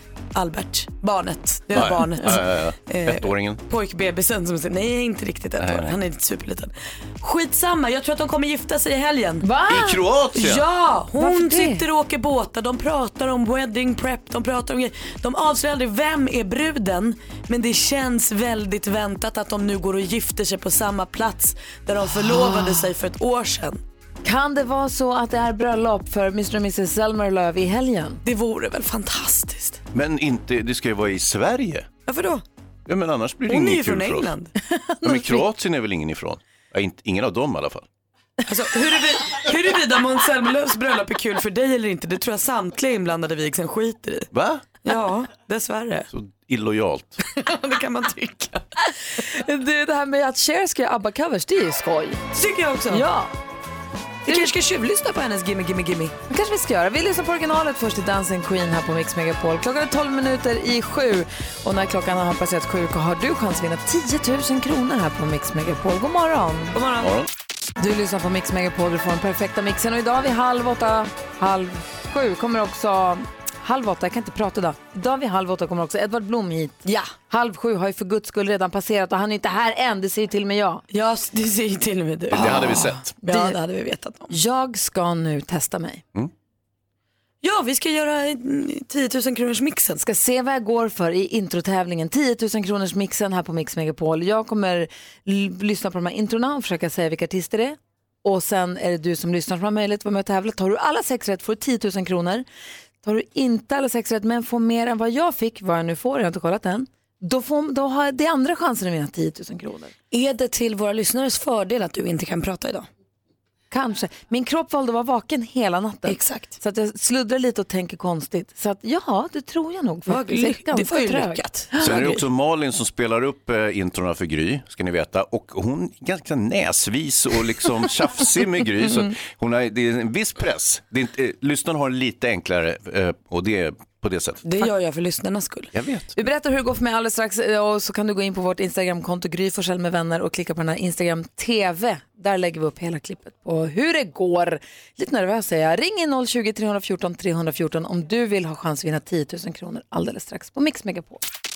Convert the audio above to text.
Albert, barnet, Ja, ja. barnet. Ja, ja, ja. Eh, Ettåringen. Pojkbebisen som säger, nej inte riktigt ett år, han är inte superliten. Skitsamma, jag tror att de kommer gifta sig i helgen. Va? I Kroatien? Ja, hon det? sitter och åker båtar, de pratar om wedding prep, de pratar om. De avslöjar aldrig vem är bruden, men det känns väldigt väntat att de nu går och gifter sig på samma plats där de förlovade sig för ett år sedan. Kan det vara så att det är bröllop för Mr och Mrs Zelmerlöw i helgen? Det vore väl fantastiskt? Men inte, det ska ju vara i Sverige. Varför då? Ja, men annars blir det Hon är ju från för oss. England. Ja, men Kroatien är väl ingen ifrån? Ja, inte, ingen av dem i alla fall. Alltså, huruvida, huruvida Måns Zelmerlöws bröllop är kul för dig eller inte, det tror jag samtliga inblandade vigseln skiter i. Va? Ja, dessvärre. Så illojalt. det kan man tycka. Du, det här med att Cher ska göra ABBA-covers, det är ju skoj. Tycker jag också. Ja, Vi kanske ska tjuvlyssna på hennes Gimme Gimme Gimme. det kanske vi ska göra. Vi lyssnar på originalet först i Dancing Queen här på Mix Megapol. Klockan är 12 minuter i sju och när klockan har passerat sju har du chans att vinna 10 000 kronor här på Mix Megapol. God morgon! God morgon. Morgon. Du lyssnar på Mix Megapol, du får den perfekta mixen och idag vid halv åtta, halv sju kommer också Halv åtta, jag kan inte prata idag. Idag vid halv åtta kommer också Edvard Blom hit. Ja. Halv sju har ju för guds skull redan passerat och han är inte här än, det säger till och med jag. Ja, det säger till och med du. Det hade vi sett. Ja, det hade vi vetat om. Jag ska nu testa mig. Ja, vi ska göra mm, 10 000 kronors mixen. Ska se vad jag går för i introtävlingen. 10 000 kronors mixen här på Mix Megapol. Jag kommer lyssna på de här introna och försöka säga vilka artister det är. Och sen är det du som lyssnar som har möjlighet att vara med och tävla. Tar du alla sex rätt får du 10 000 kronor. Tar du inte alla sex rätt men får mer än vad jag fick, vad jag nu får, jag har inte kollat än. Då, får, då har det andra chansen att vinna 10 000 kronor. Är det till våra lyssnares fördel att du inte kan prata idag? Kanske. Min kropp valde att vara vaken hela natten. Exakt. Så att jag sluddrar lite och tänker konstigt. Så att ja, det tror jag nog faktiskt. Det var ju lyckat. Sen är det också Malin som spelar upp eh, introna för Gry, ska ni veta. Och hon är ganska näsvis och liksom tjafsig med Gry. Så att hon har, det är en viss press. Det är inte, eh, lyssnarna har det lite enklare eh, och det är på det sättet. Det gör jag för lyssnarnas skull. Jag vet. Vi berättar hur det går för mig alldeles strax eh, och så kan du gå in på vårt Instagramkonto Gry Forssell med vänner och klicka på den här Instagram TV. Där lägger vi upp hela klippet på hur det går. Lite nervös är jag. Ring in 020 314 314 om du vill ha chans att vinna 10 000 kronor alldeles strax på Mix Megapol.